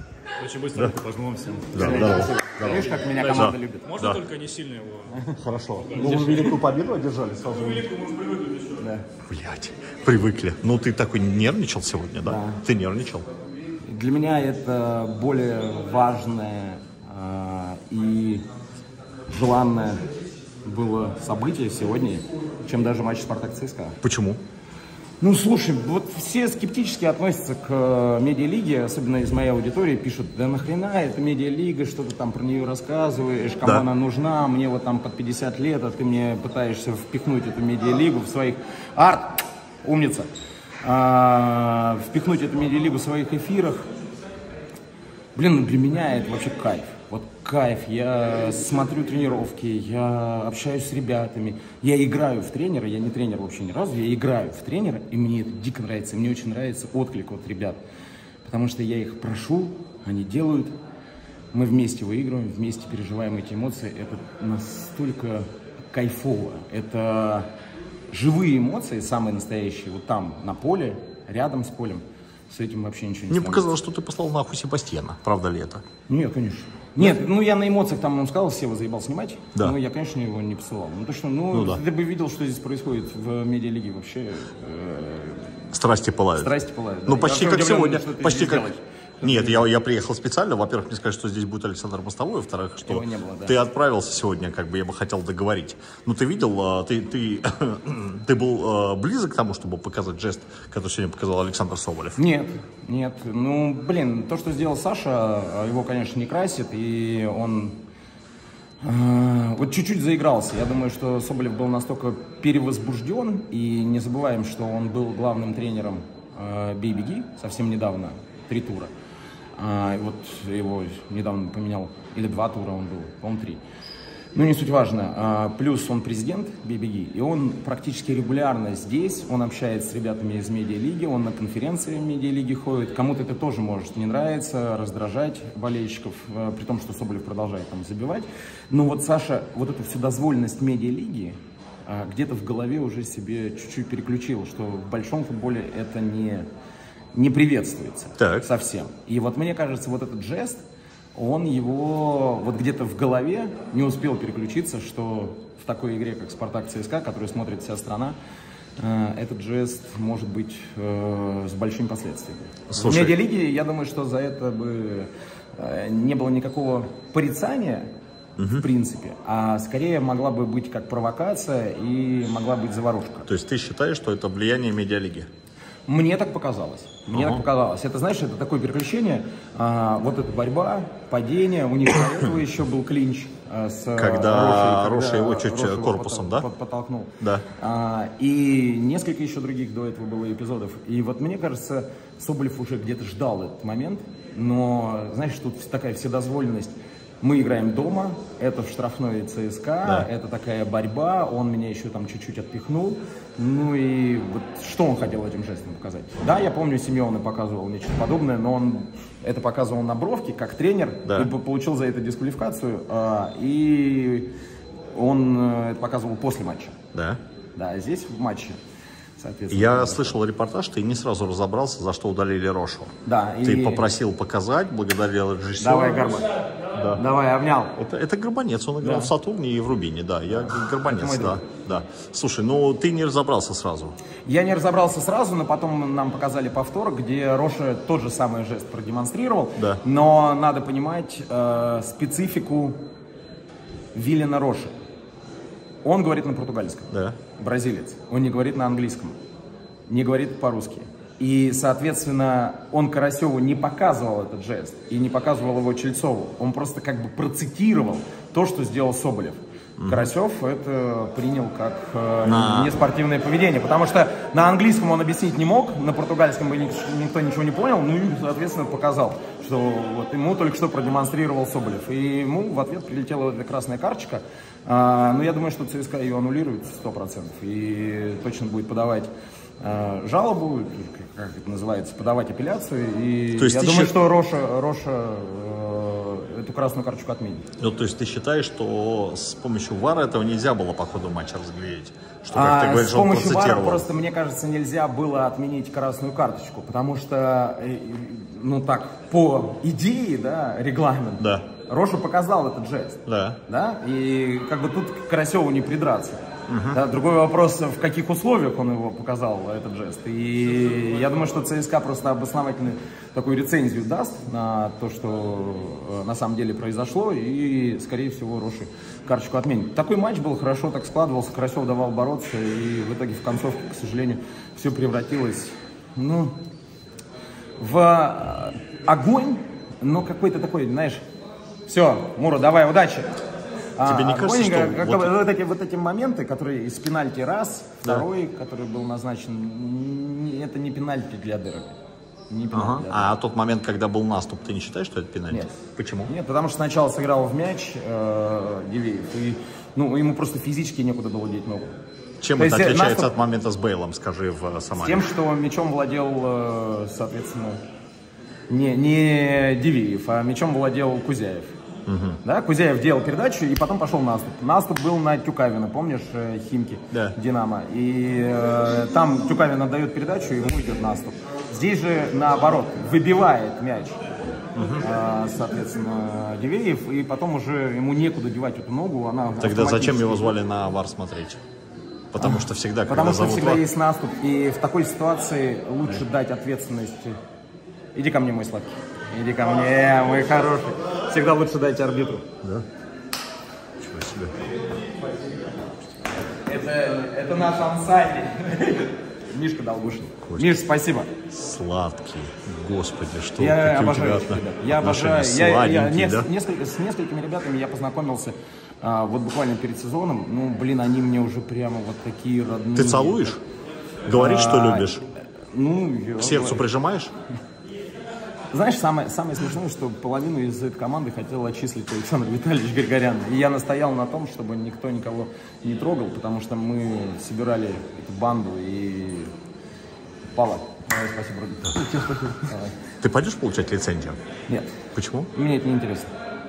Очень быстро пожмем всем. что? Да, да. Видишь, как меня команда любит. Можно Да. только не сильно его. Хорошо. Ну, вы великую победу одержали сразу. Да. Блять, привыкли. Ну, ты такой нервничал сегодня, да? Да. Ты нервничал? Для меня это более важное а, и желанное было событие сегодня, чем даже матч Спартак ЦСКА. Почему? Ну, слушай, вот все скептически относятся к э, медиалиге, особенно из моей аудитории, пишут, да нахрена это медиалига, что ты там про нее рассказываешь, кому Да. она нужна, мне вот там под 50 лет, а ты мне пытаешься впихнуть эту медиалигу в своих... Арт, умница! А, впихнуть эту медиалигу в своих эфирах. Блин, ну для меня это вообще кайф. Вот кайф. Я смотрю тренировки, я общаюсь с ребятами, я играю в тренера, я не тренер вообще ни разу, я играю в тренера, и мне это дико нравится. Мне очень нравится отклик от ребят. Потому что я их прошу, они делают, мы вместе выигрываем, вместе переживаем эти эмоции. Это настолько кайфово. Это живые эмоции, самые настоящие, вот там, на поле, рядом с полем. С этим вообще ничего не Мне сравнится. показалось, что ты послал нахуй Себастьяна. Правда ли это? Нет, конечно. Нет, ну я на эмоциях там ему сказал, Сева заебал снимать. Да. Ну я, конечно, его не посылал. Ну точно, ну, Ну да. ты бы видел, что здесь происходит в медиалиге вообще. э, Страсти пылают. страсти пылают. Ну, да. почти как сегодня. Почти как... Нет, я, я приехал специально. Во-первых, мне сказали, что здесь будет Александр Мостовой. Во-вторых, что Его не было, да. ты отправился сегодня, как бы я бы хотел договорить. Ну, ты видел, а, ты, ты, ты был а, близок к тому, чтобы показать жест, который сегодня показал Александр Соболев? Нет, нет. Ну, блин, то, что сделал Саша, его, конечно, не красит, и он э, вот чуть-чуть заигрался. Я думаю, что Соболев был настолько перевозбужден, и не забываем, что он был главным тренером э, Бей-Беги совсем недавно, три тура. А, вот его недавно поменял, или два тура он был, по-моему, три. Ну, не суть важно. А, Плюс он президент Бибиги, и он практически регулярно здесь, он общается с ребятами из медиалиги, он на конференции медиалиги ходит. Кому-то это тоже может не нравиться, раздражать болельщиков, э, при том, что Соболев продолжает там забивать. Но вот Саша, вот эту вседозволенность медиалиги а, где-то в голове уже себе чуть-чуть переключил, что в большом футболе это не, не приветствуется Так. совсем. И вот мне кажется, вот этот жест, он его вот где-то в голове не успел переключиться, что в такой игре, как Спартак ЦСКА, которую смотрит вся страна, э, этот жест может быть э, с большими последствиями. Слушай. В медиалиге, я думаю, что за это бы э, не было никакого порицания, в принципе, а скорее могла бы быть как провокация и могла быть заварушка. То есть ты считаешь, что это влияние медиалиги? Мне так показалось. Мне Ага. так показалось. Это, знаешь, это такое переключение. а, вот эта борьба, падение. У них этого еще был клинч а, с Когда Роша его чуть Роша его корпусом, да? под- Подтолкнул. Да. А, и несколько еще других до этого было эпизодов. И вот мне кажется, Соболев уже где-то ждал этот момент. Но, знаешь, тут такая вседозволенность. Мы играем дома, это в штрафной ЦСКА, Да. это такая борьба, он меня еще там чуть-чуть отпихнул. Ну и вот что он хотел этим жестом показать? Да, я помню, Семен показывал нечто подобное, но он это показывал на бровке, как тренер, Да. и по- получил за это дисквалификацию, а, и он э, это показывал после матча. Да. Да, а здесь в матче, соответственно. Я слышал репортаж, ты не сразу разобрался, за что удалили Рошу. Да, Ты и- попросил показать, благодарил режиссера. Давай, Горба. Давай, обнял. Это, это Горбанец, он играл Да. в Сатурне и в Рубине, да. Я Горбанец, да, да. Слушай, ну ты не разобрался сразу. Я не разобрался сразу, но потом нам показали повтор, где Роша тот же самый жест продемонстрировал. Да. Но надо понимать э, специфику Виллина Роши. Он говорит на португальском. Да. Бразилец. Он не говорит на английском. Не говорит по-русски. И, соответственно, он Карасеву не показывал этот жест и не показывал его Чельцову. Он просто как бы процитировал то, что сделал Соболев. Карасев это принял как э, На- неспортивное поведение, потому что на английском он объяснить не мог, на португальском бы ник- никто ничего не понял, ну и, соответственно, показал, что вот ему только что продемонстрировал Соболев. И ему в ответ прилетела эта красная карточка. А, но я думаю, что ЦСКА ее аннулирует 100% и точно будет подавать жалобу, как это называется, подавать апелляцию. И То есть я думаю, счит- что Роша, Роша э, эту красную карточку отменит. Ну, то есть ты считаешь, что с помощью ВАРа этого нельзя было по ходу матча разглядеть? Что, как А ты говоришь, с он помощью ВАРа просто, мне кажется, нельзя было отменить красную карточку, потому что, э, ну так, по идее, да, регламент, Да. Роша показал этот жест. Да. Да, и как бы тут к Карасеву не придраться. Да, другой вопрос, в каких условиях он его показал, этот жест. И я думаю, что ЦСКА просто обосновательную такую рецензию даст на то, что э, на самом деле произошло, и, скорее всего, Роши карточку отменит. Такой матч был, хорошо так складывался, Карасев давал бороться, и в итоге в концовке, к сожалению, все превратилось, ну, в э, огонь, но какой-то такой, знаешь, все, Мура, давай, удачи. Тебе не кажется, что как- вот- вот... эти, вот эти моменты, которые из пенальти раз, Да. второй, который был назначен, это не пенальти для Дерби. Не пенальти Ага. для А тот момент, когда был наступ, ты не считаешь, что это пенальти? Нет. Почему? Нет, потому что сначала сыграл в мяч э, Дивеев, и ну, ему просто физически некуда было деть ногу. Чем То это есть, э, отличается наступ- от момента с Бейлом, скажи, в э, С Самаре? тем, что мячом владел, э, соответственно, не, не Дивеев, а мячом владел Кузяев. Да, Кузяев делал передачу и потом пошел наступ. Наступ был на Тюкавина, помнишь, э, Химки, Да. Динамо. И э, там Тюкавин отдает передачу, и ему идет наступ. Здесь же наоборот, выбивает мяч, э, соответственно, Дивеев, и потом уже ему некуда девать эту ногу. Она Тогда зачем его звали на ВАР смотреть? Потому что всегда, Потому что зовут всегда ВАР- есть наступ, и в такой ситуации лучше дать ответственность. Иди ко мне, мой сладкий. Иди ко мне, мой хороший. Всегда лучше дать арбитру. Ничего себе. Это, это наш ансайдер. Мишка Долгушин. Миш, спасибо. Сладкий. Господи, что Я какие обожаю тебя ребят. Я обожаю. Я, я нес- да? несколько, с несколькими ребятами я познакомился а, вот буквально перед сезоном. Ну, блин, они мне уже прямо вот такие родные. Ты целуешь? Говоришь, что А, любишь? Ну, я... К сердцу прижимаешь? Знаешь, самое, самое смешное, что половину из этой команды хотел отчислить Александр Витальевич Григорян. И я настоял на том, чтобы никто никого не трогал, потому что мы собирали эту банду и... Пала, давай, спасибо, Руди. Давай. Ты пойдешь получать лицензию? Нет, Почему? мне это не интересно.